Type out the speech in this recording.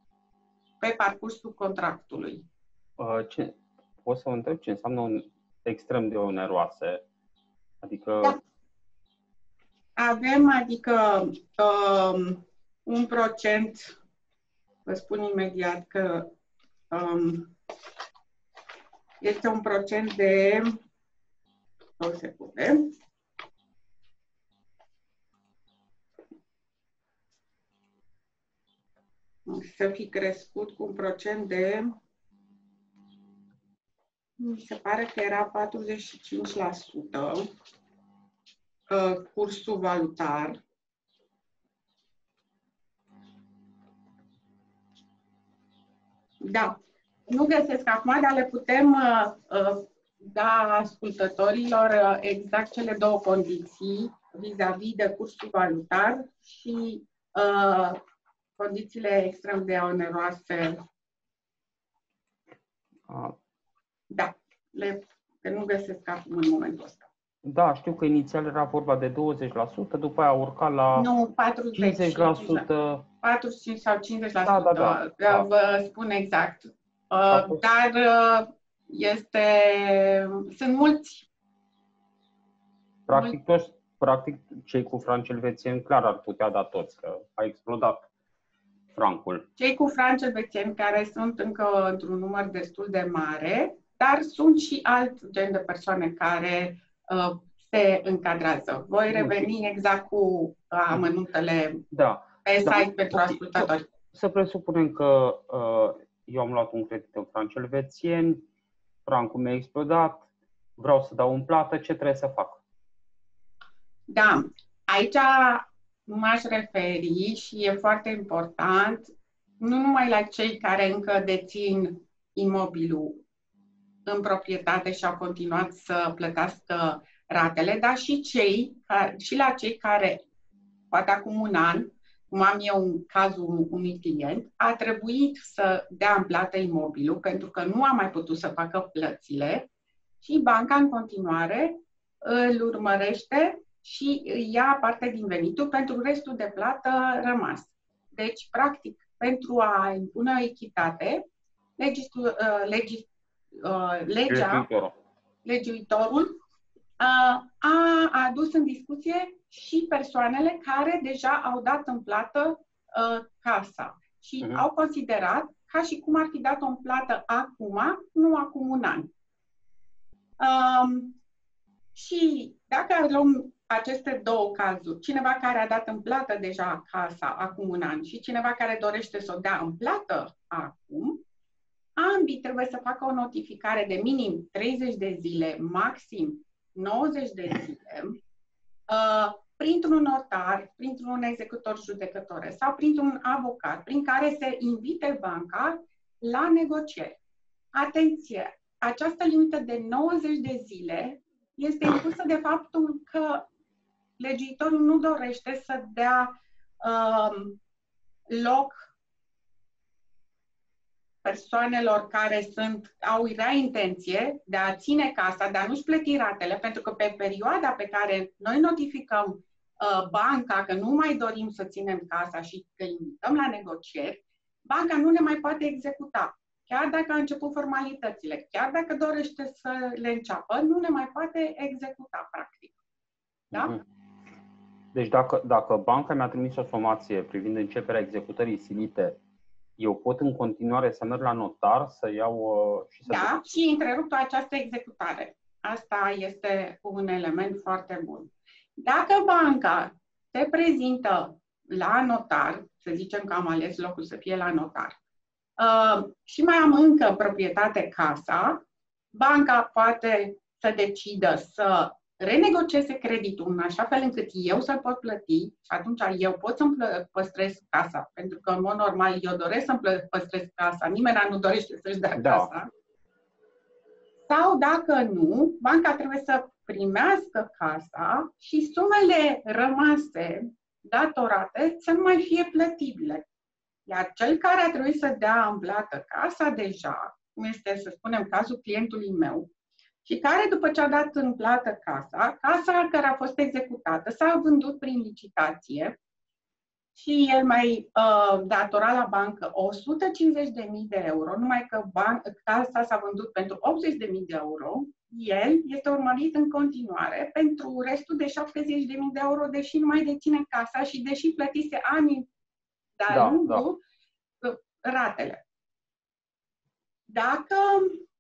pe parcursul contractului. Ce, pot să vă întreb ce înseamnă un extrem de oneroase? Adică... Da. Avem, adică, um, un procent, vă spun imediat că um, este un procent de o secunde. Să fi crescut cu un procent de mi se pare că era 45% uh, cursul valutar. Da, nu găsesc acum, dar le putem uh, uh, da ascultătorilor uh, exact cele două condiții vis-a-vis de cursul valutar și uh, condițiile extrem de oneroase. Uh. Da, le, că nu găsesc acum în momentul ăsta. Da, știu că inițial era vorba de 20%, după aia a urcat la nu, 40, 50%. 45 sau 50%, da, da, da, da. vă spun exact. Uh, dar uh, este, sunt mulți. Practic, toți, practic cei cu franci elvețieni clar ar putea da toți, că a explodat francul. Cei cu franci elvețieni care sunt încă într-un număr destul de mare, dar sunt și alt gen de persoane care uh, se încadrează. Voi reveni exact cu amănuntele da. pe da. site pentru ascultători. Să presuppunem că uh, eu am luat un credit în franci elvețieni, francul mi-a explodat, vreau să dau în plată, ce trebuie să fac? Da, aici m-aș referi și e foarte important, nu numai la cei care încă dețin imobilul în proprietate și au continuat să plătească ratele, dar și, cei, și la cei care, poate acum un an, cum am eu în cazul unui client, a trebuit să dea în plată imobilul pentru că nu a mai putut să facă plățile și banca în continuare îl urmărește și ia parte din venitul pentru restul de plată rămas. Deci, practic, pentru a impune o echitate, legis, uh, legis, uh, legea, legiuitorul uh, a adus în discuție și persoanele care deja au dat în plată uh, casa și uh-huh. au considerat ca și cum ar fi dat-o în plată acum, nu acum un an. Um, și dacă luăm aceste două cazuri, cineva care a dat în plată deja casa acum un an și cineva care dorește să o dea în plată acum, ambii trebuie să facă o notificare de minim 30 de zile, maxim 90 de zile, uh, printr-un notar, printr-un executor judecător sau printr-un avocat, prin care se invite banca la negocieri. Atenție! Această limită de 90 de zile este impusă de faptul că legiuitorul nu dorește să dea um, loc persoanelor care sunt, au rea intenție de a ține casa, de a nu-și plăti ratele, pentru că pe perioada pe care noi notificăm uh, banca că nu mai dorim să ținem casa și că invităm la negocieri, banca nu ne mai poate executa. Chiar dacă a început formalitățile, chiar dacă dorește să le înceapă, nu ne mai poate executa, practic. Da? Mhm. Deci dacă, dacă banca mi-a trimis o somație privind începerea executării silite eu pot în continuare să merg la notar, să iau uh, și să... Da, și întrerup această executare. Asta este un element foarte bun. Dacă banca te prezintă la notar, să zicem că am ales locul să fie la notar, uh, și mai am încă proprietate casa, banca poate să decidă să renegocieze creditul în așa fel încât eu să-l pot plăti și atunci eu pot să-mi păstrez casa, pentru că în mod normal eu doresc să-mi păstrez casa, nimeni nu dorește să-și dea da. casa. Sau dacă nu, banca trebuie să primească casa și sumele rămase datorate să nu mai fie plătibile. Iar cel care a trebuit să dea în plată casa deja, cum este, să spunem, cazul clientului meu, și care, după ce a dat în plată casa, casa care a fost executată s-a vândut prin licitație și el mai uh, datora la bancă 150.000 de euro, numai că ban- casa s-a vândut pentru 80.000 de euro, el este urmărit în continuare pentru restul de 70.000 de euro, deși nu mai deține casa și deși plătise ani de-a da, lungul da. ratele. Dacă